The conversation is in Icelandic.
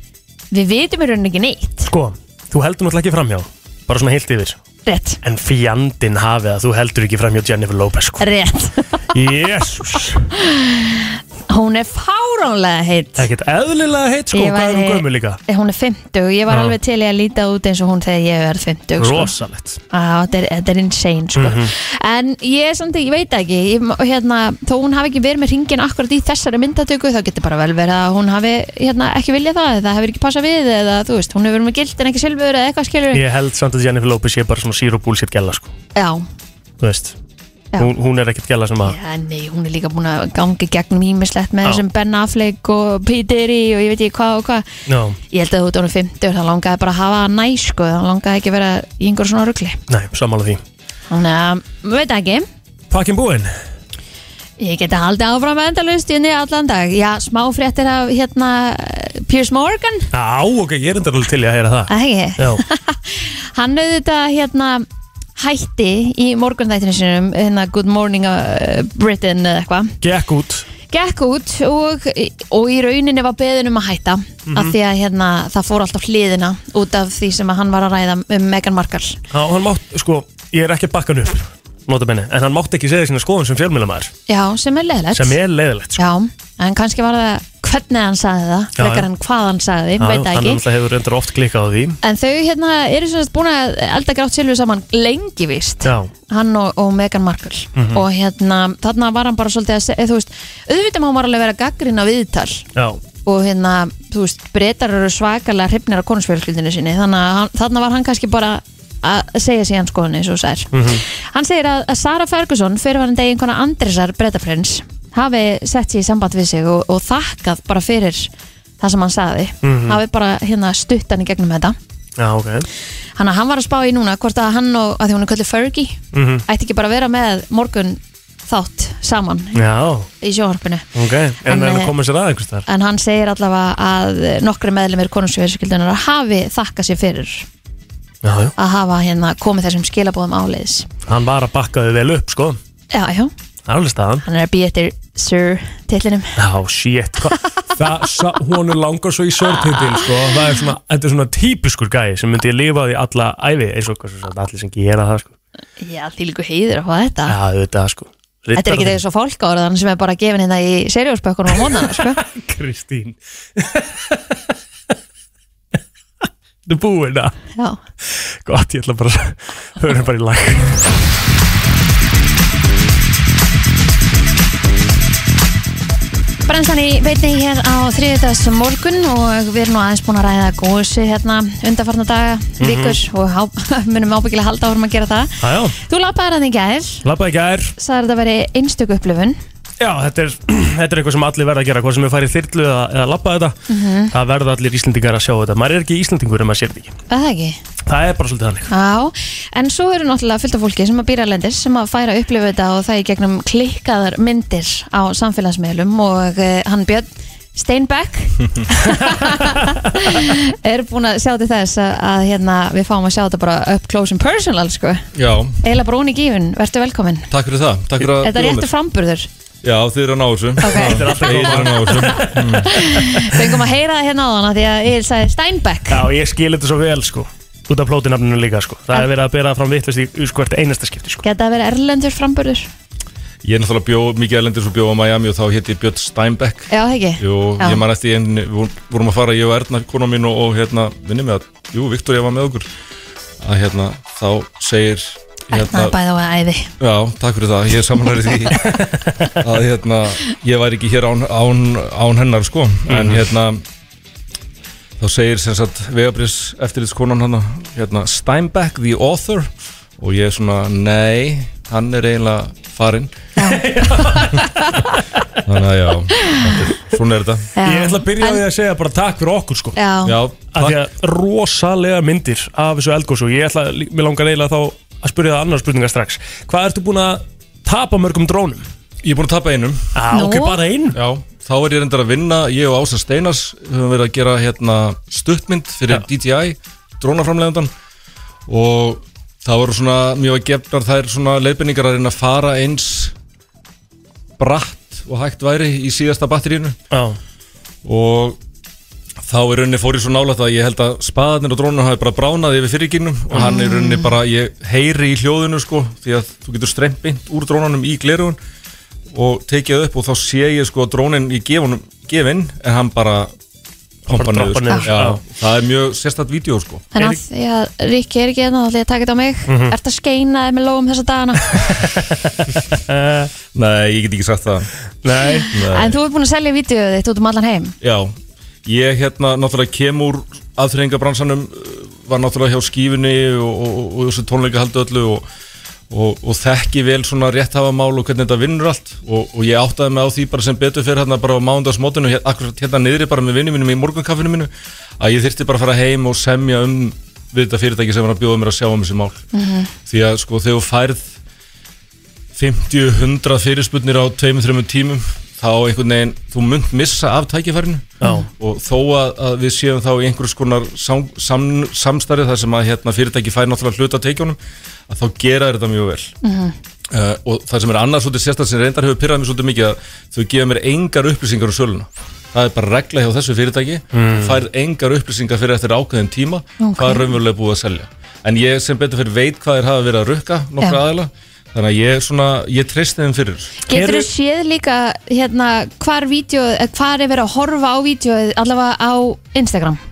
við vitum í rauninni ekki neitt Sko, þú heldur náttúrulega ekki fram hjá Bara svona heilt yfir rétt, En fjandinn hafi að þú heldur ekki fram hjá Jennifer Lopez sko. rétt Jésús hún er fáránlega heitt Ekkert eðlilega heitt sko, Ég hvað er hún væri- gömur líka Eh, hún er 50, ég var Já. alveg til í að líta út eins og hún þegar ég er 50 sko. Rosalegt Mhm. Á, Þetta er, þetta er insane sko. En ég, er samt, ég veit það ekki ég, hérna, Þó hún hafi ekki verið með ringin akkurat í þessari myndatöku þá getur bara vel verið að hún hafi hérna, ekki viljað það eða hefur ekki passað við eða þú veist, hún hefur verið með gild en ekki silfur eða eitthvað skilur Ég held samt að Jennifer Lopez sé bara svona zero bullshit gæla sko Já, Þú veist Já. Hún, hún er ekkert gæla sem að Já, nei, hún er líka búin að gangi gegnum ímislegt með Já. þessum Ben Affleck og Peter í og ég veit ekki hvað og hvað Já, Ég held að þú ert orðin 50 þá langaði bara að hafa það næ sko, þá langaði ekki að vera í einhver svona rugli nei, sammála því Þannig að, veit það ekki Pakkin búinn Ég geti haldið áfram endalaust í henni allan dag. Já, smá fréttir af hérna Piers Morgan, Já, ok, ég er endur alveg til í að heyra það að ekki? Já, Hann auðvitað hérna hætti í morgunþættinu sinum, hérna Good Morning uh, Britain eða eitthvað. gekk út Gekk út og, og í rauninni var beðin um að hætta Mhm. af því að hérna, það fór alltaf hliðina út af því sem að hann var að ræða um Meghan Markle. Já, hann mátt, sko, ég er ekki að bakka hann upp Notabenni, en hann mátt ekki segja sína skoðun sem fjölmjölamæður Já, sem er leðilegt. Sem er leiðilegt, sko Já, en kannski var það hvernig hann sagði það, Já, já. frekar en hvað hann sagði, Já, veit það Hann ekki. náttúrulega hefur endur oft klikkað á því En þau hérna eru svona búin að elda grátt silfur saman lengi vist Já, Hann og, og Meghan Markle Og hérna, þarna var hann bara svolítið að segja Þú veist, auðvitað má hann var alveg vera gaggrin á viðtal já, Og hérna, þú veist, breytar eru svakalega hrifnir á konusfjölskyldinu sinni Þannig að hann- þarna var hann kannski bara að segja síðan sko, skoðunni eins og sær Mhm. Hann segir að, að Sara Ferguson fyrir hann degi einhverna Andresar breytaprins hafi sett sér í samband við sig og, og þakkað bara fyrir það sem hann sagði hafi bara hérna stutt hann í gegnum þetta já, ok Þannig að hann var að spá í núna hvort að hann og að því hún er kallið Fergie Mhm. ætti ekki bara að vera með morgun þátt saman Já, í sjónvarpinu ok, En, en það eh, er komið sér að einhvers þar en hann segir allavega að nokkri meðlumir konungsfjörskildunar hafi þakkað sér fyrir Já, já, að hafa hérna komið þessum skilabóðum áleiðis hann var að bakka þau vel upp, sko Já, já, Það er alveg staðan hann er að býja eftir Sir titlinum Já, shit, sko. hva- það, sa- honum langar svo í sörtindin, sko Það er svona, þetta er svona típiskur gæi sem myndi lifa því alla ævi eins og hvað svo sagt, allir sem gera það, sko Já, því líku heiður að fá þetta Já, auðvitað, sko Þetta er ekki Riddarar- þessu fólkáraðan sem er bara gefin hérna í seriósbökkunum á mónana, sko Kristín Þetta er búin að Já, Gott, ég ætla bara Þau eru bara í lag Brennslan í beinni hér á þriðdags morgun og við erum nú aðeins búin að ræða gósi hérna undarfarna daga, vikur og há, munum ábyggilega halda árum að gera það. Jájá, Þú lappaði að þig gæðir, labbaði gær sagði þetta veri einstök upplifun. Já, þetta er, þetta er eitthvað sem allir verða að gera Hvað sem við farið þyrlu eða, eða labba þetta Það verða allir Íslendingar að sjá þetta Maður er ekki Íslendingur en maður sér þetta ekki Er Það ekki? Það er bara svolítið þannig Já, en svo eru náttúrulega fullt af fólki sem að býra lendir sem að færa að upplifa þetta og það í gegnum klikkaðar myndir á samfélagsmiðlum og uh, hann Björn Steinbeck er búin að sjá til þess að, að hérna, við fáum að sjá þetta bara up close and personal sko. Já, Eila Brún í gífun, verður velkomin takk fyrir það Takk fyrir að Þetta er bjóða réttu framburður mér. Já, þið eru að ná þessu okay. Þetta er alltaf Þið eru að ná þessu Fengum að heyra það hérna á hana því að Eil sagði Steinbeck Já, ég skil þetta svo vel sko Út af plótinafninu líka sko Það er verið að bera fram vittlust í í, sko, hvert einasta skipti sko Geta að vera erlendur framburður Ég er náttúrulega bjó, mikið elendis og bjó á Miami og þá hétt ég Björn Steinbeck Já, það ekki? Jú, Já. ég man eftir einn, við vorum- vorum að fara, ég og Erna, kona mín og, og hérna, minni mig að, jú, Viktor, ég var með okkur að hérna, þá segir hérna- Erna bæða og æði Já, takk fyrir það, ég er samanlærið því að hérna, ég væri ekki hér án, án, án hennar sko en hérna þá segir sem sagt Vegabrís eftirlitskonan hann hérna, Steinbeck the author og ég er svona, nei, hann er eiginlega farinn þannig að já þetta er- svona er þetta Ég ætla að byrja á því að segja bara takk fyrir okkur sko Já, Já, Af því takk, að rosalega myndir af þessu eldgósu Ég ætla, mér langar eiginlega þá að spyrja það annar spurninga strax Hvað ertu búin að tapa mörgum drónum? ég er búin að tapa einum Ah, Nú? ok, bara einu Já, þá er ég reyndar að vinna, ég og Ása Steinars höfum verið að gera hérna stuttmynd fyrir DJI, drónaframlegandan og það voru svona mjög gefnar þær svona leiðbendingar að reyna að fara eins bratt og hægt væri í síðasta batterínu Já, og þá er rauninni fór ég svo nálægt að ég held að spaðarnir og drónunum hafi bara bránað yfir fyrirginnum og hann er rauninni bara, ég heyri í hljóðinu sko, því að þú getur strempint úr drónunum í glerugun og tekið það upp og þá sé ég sko að drónin ég gef honum, gefinn, en hann bara pompa droppa niður, niður, Ah. sko. já. Já, það er mjög sérstætt vídeo sko En að því að Ríkki er ekki hérna, þá ætla ég að taka þetta á mig mm Mhm. -hmm. Ert að skeina þið með lóum þessa dagana Nei, ég get ekki sagt það nei En þú ert búin að selja vídeoð þitt út um allan heim Já, ég hérna náttúrulega kem úr aðþreyingabransanum uh, var náttúrulega hjá skífinni og, og, og, og þessu tónleika haldi öllu og, og, og þekki vel svona rétthafamál og hvernig þetta vinnur allt og, og ég áttaði mig á því bara sem betur fyrir hérna bara á mándagsmótinu hér, akkurat hérna niðri bara með vinnum mínum í morgunkaffinu mínu að ég þyrfti bara að fara heim og semja um við þetta fyrirtæki sem var að bjóða mér að sjá um þessi mál því að sko þegar þú færð 50-100 fyrirspurnir á 2-3 tímum þá einhvern veginn, þú munt missa af tækifærinu Já. og þó að, að við séum þá í einhvers konar sam, sam, samstarið þar sem að hérna, fyrirtæki fær náttúrulega hluta teikjónum að þá gera þeir þetta mjög vel uh, og það sem er annars svolítið sérstaklega sem reyndar hefur pyrrað mér svolítið mikið að þau gefa mér engar upplýsingar um söluna það er bara regla hjá þessu fyrirtæki mm. færð engar upplýsingar fyrir eftir ákveðin tíma hvað er raunverulega búið að selja en ég sem betur fyrir veit hvað þeir hafa verið að rukka nokkra Já. aðila þannig að ég, er svona, ég treysti þeim fyrir þessu. Getur þú Eru- séð líka hérna hvar, vídeó, hvar er verið að horfa á vídeoð allavega á Instagram